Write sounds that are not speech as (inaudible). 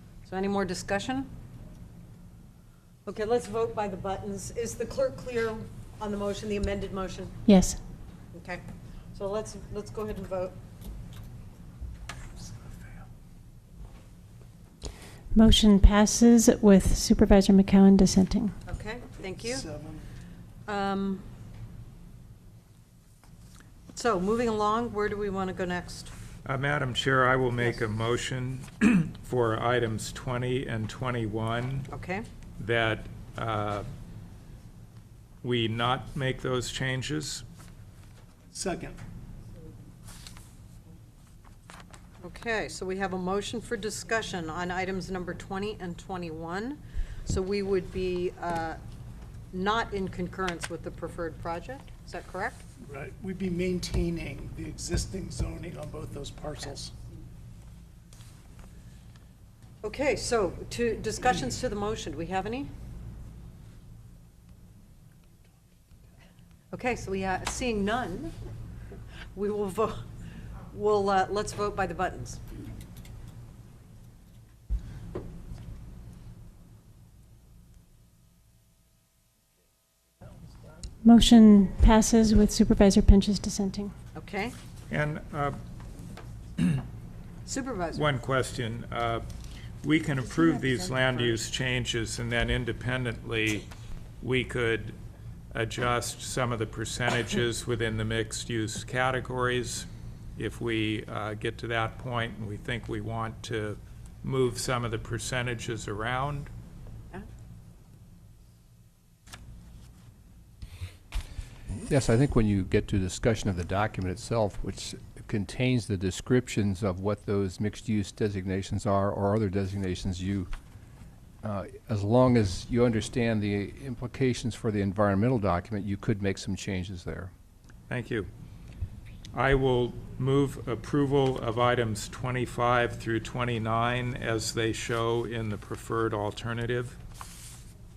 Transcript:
So any more discussion? Okay, let's vote by the buttons. Is the clerk clear on the motion, the amended motion? Yes. Okay, so let's, let's go ahead and vote. Motion passes with Supervisor McCowan dissenting. Okay, thank you. Seven. Um, So moving along, where do we want to go next? Uh, Madam Chair, I will make a motion (clears throat) for items 20 and 21 Okay, that uh, we not make those changes. Second. okay, so we have a motion for discussion on items number 20 and 21. So we would be uh, not in concurrence with the preferred project, is that correct? Right, we'd be maintaining the existing zoning on both those parcels. Okay, so to, discussions to the motion, do we have any? Okay, so we, uh, seeing none, we will vote, we'll, uh, let's vote by the buttons. Motion passes with Supervisor Pinches dissenting. Okay, And uh, Supervisor? one question, uh, we can approve these land use changes, and then independently, we could adjust some of the percentages within the mixed-use categories if we uh, get to that point and we think we want to move some of the percentages around. Yes, I think when you get to discussion of the document itself, which contains the descriptions of what those mixed-use designations are or other designations you, uh, as long as you understand the implications for the environmental document, you could make some changes there. Thank you. I will move approval of items 25 through 29 as they show in the preferred alternative.